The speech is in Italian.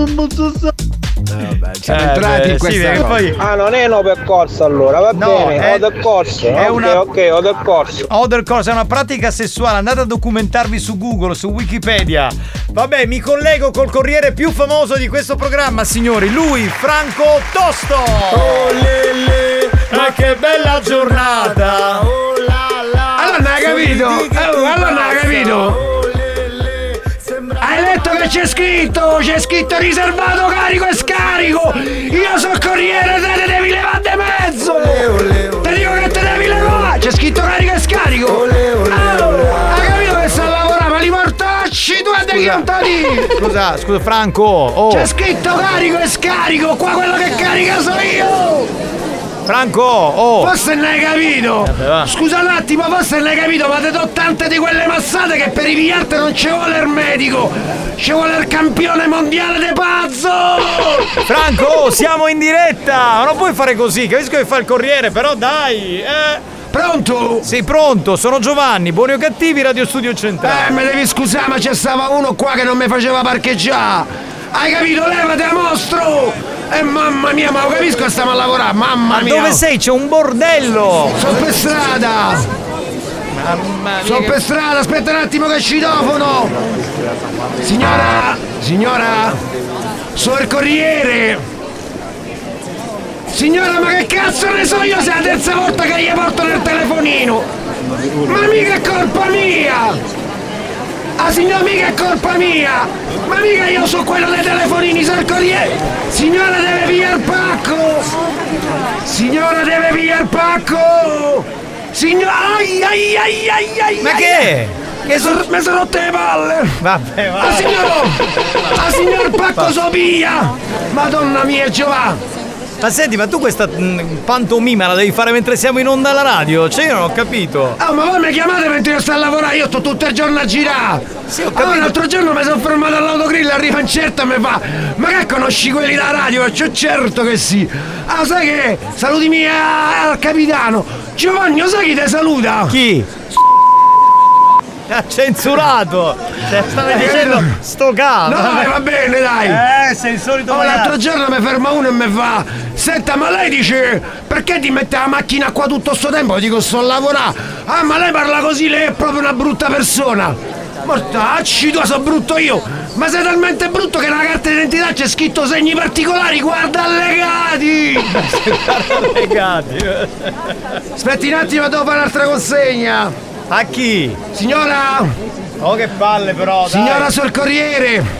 vabbè, siamo Eh, entrati beh, in sì, questa cosa. poi Ah, non è no percorsa allora, va No, bene, è- ho percorso. è ok, una- ok, ho percorso. Other Course è una pratica sessuale, andate a documentarvi su Google, su Wikipedia. Vabbè, mi collego col corriere più famoso di questo programma, signori. Lui, Franco Tosto. Oh, lele, ma che bella giornata. Oh, la, la. Allora non hai capito? Oh, allora non hai capito? Che c'è scritto? C'è scritto riservato carico e scarico! Io sono corriere, te ne devi levare di mezzo! Ti dico che te devi levare! C'è scritto carico e scarico! Ah, hai capito che sta a lavorare? Ma li mortacci tu e dei cantati! Scusa, scusa Franco. Oh. C'è scritto carico e scarico! Qua quello che carica so io! Franco, oh! Forse non hai capito! Vabbè, va. Scusa un attimo, forse non hai capito, ma ti do tante di quelle massate che per ripigliarti non ci vuole il medico! Ci vuole il campione mondiale de pazzo! Franco, oh, siamo in diretta! Non puoi fare così, capisco che fa il corriere, però dai! Eh. Pronto? Sì, pronto, sono Giovanni, buoni o cattivi, Radio Studio Centrale. Eh, me devi scusare, ma c'è stava uno qua che non mi faceva parcheggiare! Hai capito? Levati a mostro! E mamma mia, ma lo capisco che stiamo a lavorare, mamma Ma mia! dove sei? C'è un bordello! Sono per strada! Mamma mia, Sono per strada, aspetta un attimo che citofono! Signora! Signora! Sono il corriere! Signora, ma che cazzo ne so io se è la terza volta che gli porto nel telefonino! Ma mica è colpa mia! Ah signora, mica è colpa mia! Ma mica io sono quello dei telefonini, sono il corriere! Signora deve pigliare il pacco! Signora deve pigliare il pacco! Signora, ai ai ai ai ai Ma che? Che so, mi sono rotte le palle! Vabbè, va. Ah signor! Ah signor Pacco Sopia! Madonna mia Giovanni! Ma senti, ma tu questa mm, pantomima la devi fare mentre siamo in onda alla radio? Cioè, io non ho capito. Ah ma voi mi chiamate mentre io sto a lavorare, io sto tutto il giorno a girare! Sì, ho Allora, capito. l'altro giorno mi sono fermato all'autogrill, arriva un certo e mi fa Ma che conosci quelli da radio? Faccio certo che sì! Ah sai che? Salutimi a- al capitano! Giovanni, sai chi ti saluta? Chi? Ha censurato! Cioè, stavi dicendo sto cazzo! No, va bene, dai! Eh, sei il solito Oh, l'altro giorno mi ferma uno e mi fa Senta, ma lei dice Perché ti mette la macchina qua tutto sto tempo? Dico, sto a lavorare Ah, ma lei parla così, lei è proprio una brutta persona Mortacci, tu sono brutto io Ma sei talmente brutto che nella carta d'identità c'è scritto segni particolari Guarda allegati Legati. Aspetti un attimo, devo fare un'altra consegna A chi? Signora Oh, che palle, però! dai. Signora sul corriere